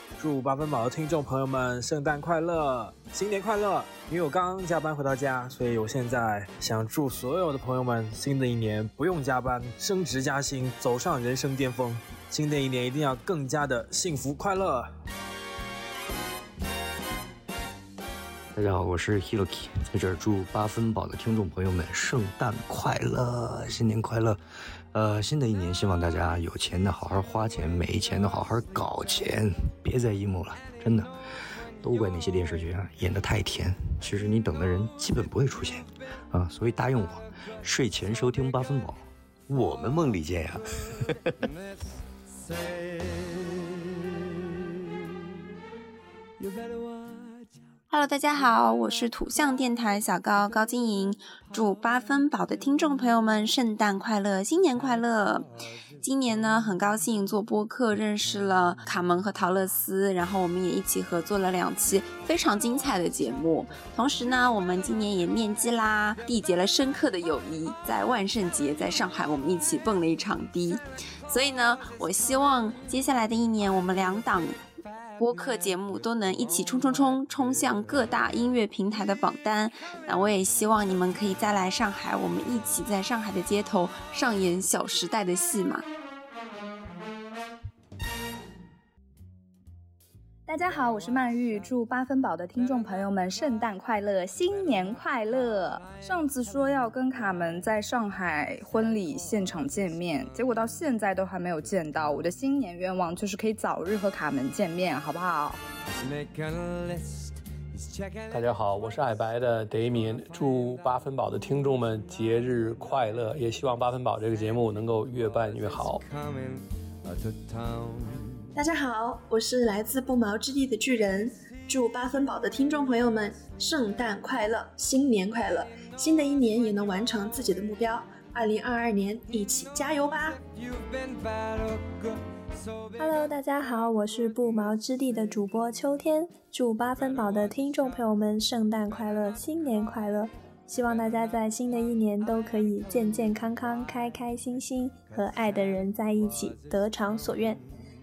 祝八分宝的听众朋友们圣诞快乐，新年快乐！因为我刚刚加班回到家，所以我现在想祝所有的朋友们新的一年不用加班，升职加薪，走上人生巅峰。新的一年一定要更加的幸福快乐。大家好，我是 Hiroki，在这儿祝八分宝的听众朋友们圣诞快乐，新年快乐！呃，新的一年希望大家有钱的好好花钱，没钱的好好搞钱，别再 emo 了，真的。都怪那些电视剧啊演得太甜，其实你等的人基本不会出现啊，所以答应我，睡前收听八分宝，我们梦里见呀、啊 Hello，大家好，我是土象电台小高高晶莹，祝八分宝的听众朋友们圣诞快乐，新年快乐！今年呢，很高兴做播客认识了卡门和陶乐斯，然后我们也一起合作了两期非常精彩的节目。同时呢，我们今年也面基啦，缔结了深刻的友谊。在万圣节，在上海，我们一起蹦了一场迪。所以呢，我希望接下来的一年，我们两档播客节目都能一起冲冲冲冲向各大音乐平台的榜单。那我也希望你们可以再来上海，我们一起在上海的街头上演《小时代》的戏码。大家好，我是曼玉，祝八分宝的听众朋友们圣诞快乐，新年快乐！上次说要跟卡门在上海婚礼现场见面，结果到现在都还没有见到。我的新年愿望就是可以早日和卡门见面，好不好？ He's making a list. He's checking 大家好，我是矮白的德民，祝八分宝的听众们节日快乐，也希望八分宝这个节目能够越办越好。 coming to town. 大家好，我是来自不毛之地的巨人，祝八分宝的听众朋友们圣诞快乐，新年快乐！新的一年也能完成自己的目标，二零二二年一起加油吧！ Hello，大家好，我是不毛之地的主播秋天，祝八分宝的听众朋友们圣诞快乐，新年快乐！希望大家在新的一年都可以健健康康、开开心心，和爱的人在一起，得偿所愿。